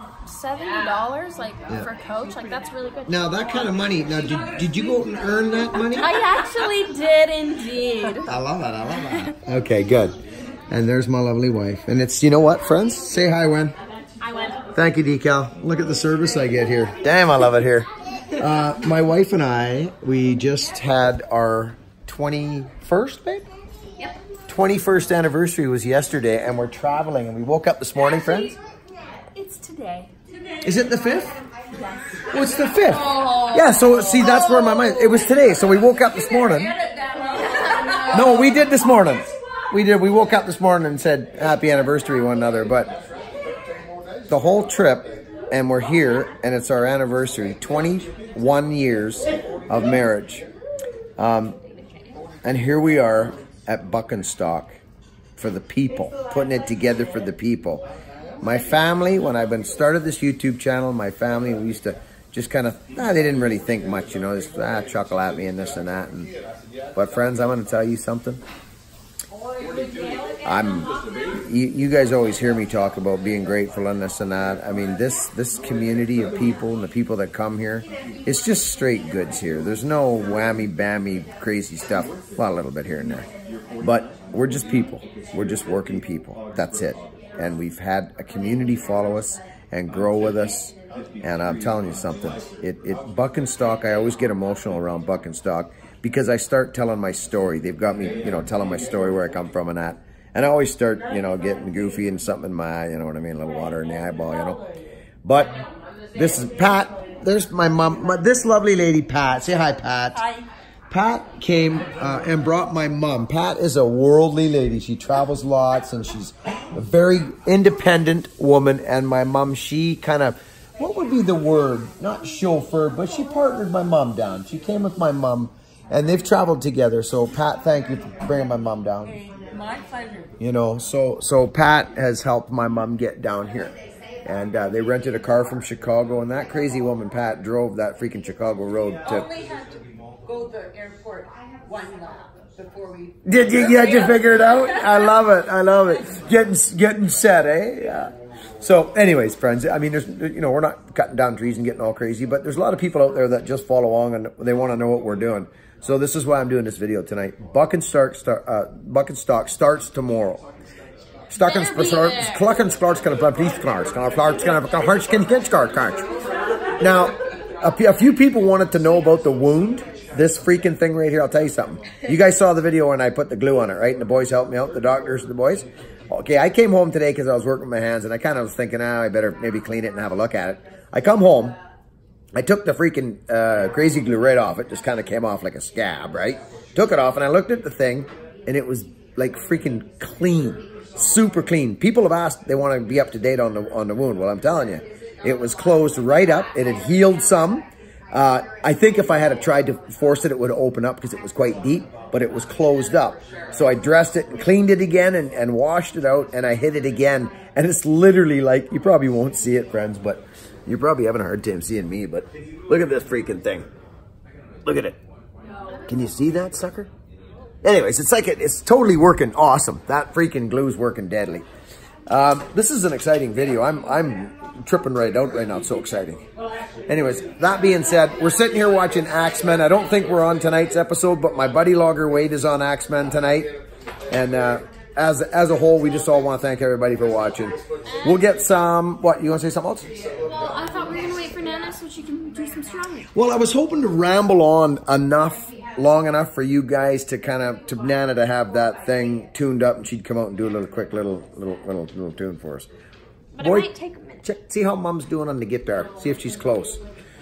seventy dollars, like Yeah. for Coach. Like that's really good. Now, that kind of money, now, did, did you go and earn that money? I actually did indeed. I love it. I love it. Okay, good. And there's my lovely wife. And it's, you know what, friends? Say hi, Wen. I went. Thank you, Decal. Look at the service I get here. Damn, I love it here. Uh, my wife and I, we just had our 21st, babe? 21st anniversary was yesterday, and we're traveling. And we woke up this morning, friends. It's today. Is it the 5th? Oh, it's the 5th. Yeah, so see, that's where my mind, it was today. So we woke up this morning. No, we did this morning. We did. We woke up this morning and said happy anniversary to one another. But the whole trip, and we're here, and it's our anniversary 21 years of marriage. Um, and here we are at Buckenstock for the people, putting it together for the people. My family, when I been started this YouTube channel, my family, we used to just kind of, ah, they didn't really think much, you know, just ah, chuckle at me and this and that. And, but friends, I'm going to tell you something. I'm, you, you guys always hear me talk about being grateful and this and that. I mean, this, this community of people and the people that come here, it's just straight goods here. There's no whammy, bammy, crazy stuff. Well, a little bit here and there. But we're just people. We're just working people. That's it. And we've had a community follow us and grow with us. And I'm telling you something. It, it Buck and Stock, I always get emotional around Buck and Stock because I start telling my story. They've got me, you know, telling my story where I come from and that. And I always start, you know, getting goofy and something in my eye, you know what I mean? A little water in the eyeball, you know. But this is Pat. There's my mom. my- This lovely lady, Pat. Say hi, Pat. Hi. Pat came uh, and brought my mom. Pat is a worldly lady. She travels lots and she's a very independent woman. And my mom, she kind of, what would be the word? Not chauffeur, but she partnered my mom down. She came with my mom and they've traveled together. So Pat, thank you for bringing my mom down. My pleasure. You know, so so Pat has helped my mom get down here. And uh, they rented a car from Chicago, and that crazy woman, Pat, drove that freaking Chicago road to Only had to go to the airport one lap before we. Did you get you figure it out? I love it. I love it. Getting getting set, eh? Yeah. So, anyways, friends, I mean, there's you know we're not cutting down trees and getting all crazy, but there's a lot of people out there that just follow along and they want to know what we're doing. So this is why I'm doing this video tonight. Buck and start, start uh, Buck and Stock starts tomorrow. Stock and there. Cluck and Starts gonna police cars. Gonna flarts gonna hurt skin scar cards. Now, a, a few people wanted to know about the wound. This freaking thing right here, I'll tell you something. You guys saw the video when I put the glue on it, right? And the boys helped me out, the doctors and the boys. Okay, I came home today because I was working with my hands and I kind of was thinking, ah, I better maybe clean it and have a look at it. I come home, I took the freaking uh, crazy glue right off. It just kind of came off like a scab, right? Took it off and I looked at the thing and it was like freaking clean, super clean. People have asked, they want to be up to date on the, on the wound. Well, I'm telling you, it was closed right up. It had healed some. Uh, I think if I had tried to force it, it would open up because it was quite deep, but it was closed up. So I dressed it and cleaned it again and, and washed it out and I hit it again. And it's literally like, you probably won't see it, friends, but you're probably having a hard time seeing me, but look at this freaking thing. Look at it. Can you see that sucker? Anyways, it's like it, it's totally working awesome. That freaking glue's working deadly. Um, this is an exciting video. I'm I'm tripping right out right now. It's so exciting. Anyways, that being said, we're sitting here watching Ax Men. I don't think we're on tonight's episode, but my buddy Logger Wade is on Ax Men tonight. And uh, as as a whole, we just all want to thank everybody for watching. We'll get some. What you want to say something else? Well, I thought we were gonna wait for Nana so she can do some strawberry. Well, I was hoping to ramble on enough long enough for you guys to kind of, to Nana to have that thing tuned up and she'd come out and do a little quick little, little, little, little tune for us. But Boy, it might take. Check, see how mom's doing on the guitar. See if she's close.